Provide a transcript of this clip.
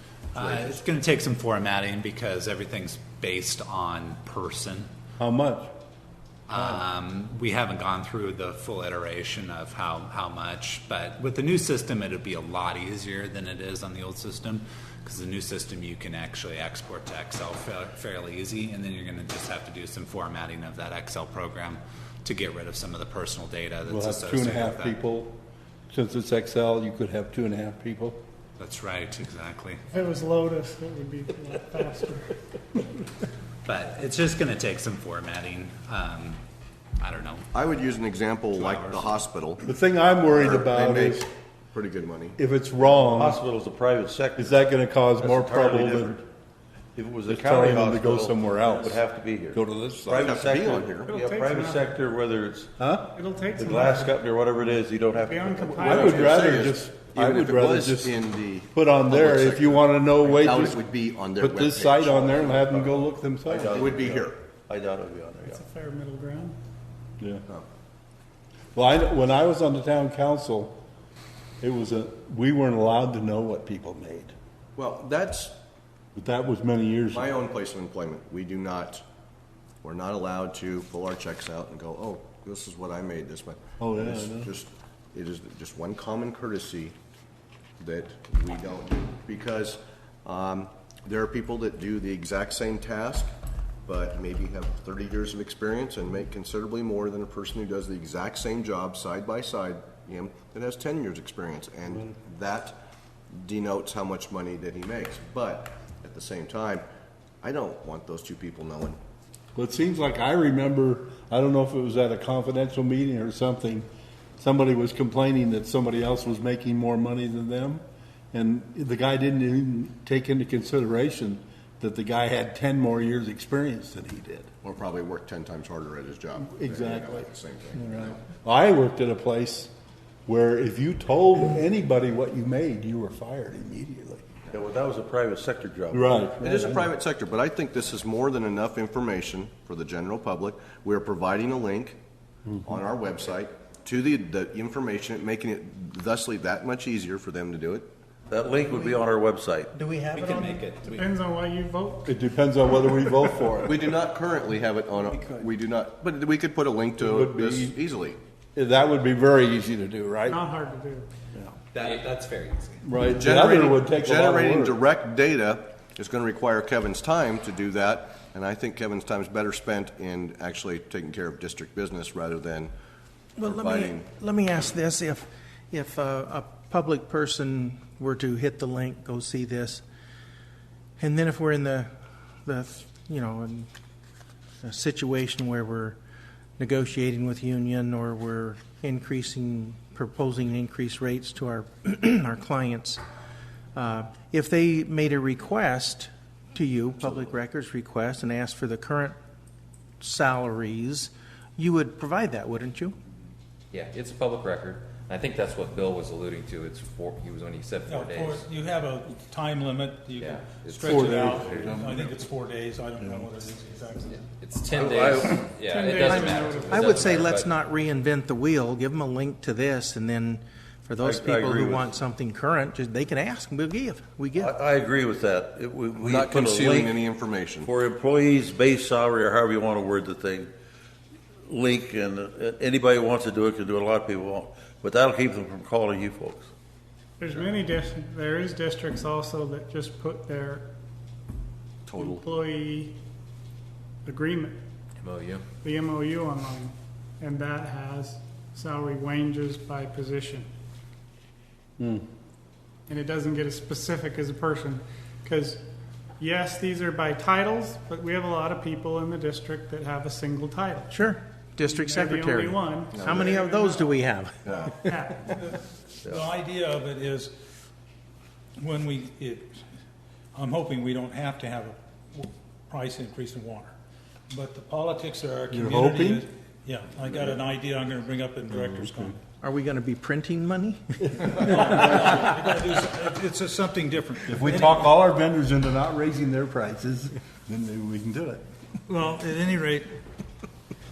Uh, it's going to take some formatting because everything's based on person. How much? Um, we haven't gone through the full iteration of how, how much, but with the new system, it'll be a lot easier than it is on the old system because the new system you can actually export to Excel fa- fairly easy, and then you're going to just have to do some formatting of that Excel program to get rid of some of the personal data that's We'll have two associated and a half with that. people. Since it's Excel, you could have two and a half people. That's right, exactly. If it was Lotus, it would be a lot faster. But it's just going to take some formatting. Um, I don't know. I would use an example like the hospital. The thing I'm worried where about They is make pretty good money. if it's wrong, Hospital's a private sector. is that gonna cause That's more entirely trouble than different. If it was a just county telling them to go hospital. somewhere It else? would have to be here. go to this side? Private Have to be sector, on here. It'll yeah, take private some- sector, whether it's Huh? It'll take the some. glass company or whatever it is, you don't have Be to. I uncompliant. would gonna say rather is, just, I even if would it rather was just in the put on there, public if you sector, wanna know doubt wages. it would be on their Put this webpage. site on there and have them go look themselves. It would be here. I doubt it'll be on there, It's a fair middle ground. Yeah. Well, I, when I was on the town council, it was a, we weren't allowed to know what people made. Well, that's But that was many years my ago. own place of employment. We do not, we're not allowed to pull our checks out and go, oh, this is what I made this month. Oh, yeah, I It's know. Just, it is just one common courtesy that we don't do. Because um, there are people that do the exact same task, but maybe have 30 years of experience and make considerably more than a person who does the exact same job side by side, you know, that has 10 years' experience. And that denotes how much money that he makes. But at the same time, I don't want those two people knowing. But it seems like I remember, I don't know if it was at a confidential meeting or something, somebody was complaining that somebody else was making more money than them. And the guy didn't even take into consideration that the guy had ten more years' experience than he did. Or probably work ten times harder at his job. Exactly. Like the Same thing. Right. I worked at a place where if you told anybody what you made, you were fired immediately. yeah. Well, that was a private sector job. Right. It is a private sector, but I think this is more than enough information for the general public. We're providing a link on our website to the, the information, making it thusly that much easier for them to do it. That link would be on our website. Do we have We can make it. We- Depends on why you vote. It depends on whether we vote for We do not currently have it on, a- we do not, but we could put a link to would be- this easily. it. That would be very easy to do, right? Not hard to do. That, that's very easy. Right. The other Generating, would take a lot generating of work. direct data is gonna require Kevin's time to do that, and I think Kevin's time is better spent in actually taking care of district business rather than Well, let me, providing. let me ask this, if, if uh, a public person were to hit the link, go see this, and then if we're in the, the, you know, in a situation where we're negotiating with union or we're increasing, proposing increased rates to our, our clients, uh, if they made a request to you, public records request, and asked for the current salaries, you would provide that, wouldn't you? Yeah, it's a public record. I think that's what Bill was alluding to. It's four, he was when he said No, four four, days. you have a time limit, you can Yeah, it's stretch four it days. out. I think it's four days, I don't know what it is exactly. It's ten days. Yeah, it doesn't matter. It I would doesn't say matter, let's but- not reinvent the wheel. Give them a link to this, and then for those I- I people agree who with- want something current, just, they can ask, and we'll give. We I, give. I agree with that. It- we- we Not put a concealing link any information. For employees' base salary, or however you want to word the thing, link, and uh, anybody who wants to do it can do it, a lot of people won't. But that'll keep them from calling you folks. There's many dis, there is districts also that just put their Total. employee agreement, MOU. the MOU online, and that has salary ranges by position. Hmm. And it doesn't get as specific as a person, because yes, these are by titles, but we have a lot of people in the district that have a single title. Sure, district They're the only secretary. one. How many of those do we have? Yeah. Yeah. The idea of it is, when we, it, I'm hoping we don't have to have a w- price increase in water. But the politics of our You're community hoping? Mm, is, yeah, I got an idea I'm gonna bring up in director's comment. Are we going to be printing money? I gotta do s- It's just something different. If we talk all our vendors into not raising their prices, then maybe we can do it. Well, at any rate,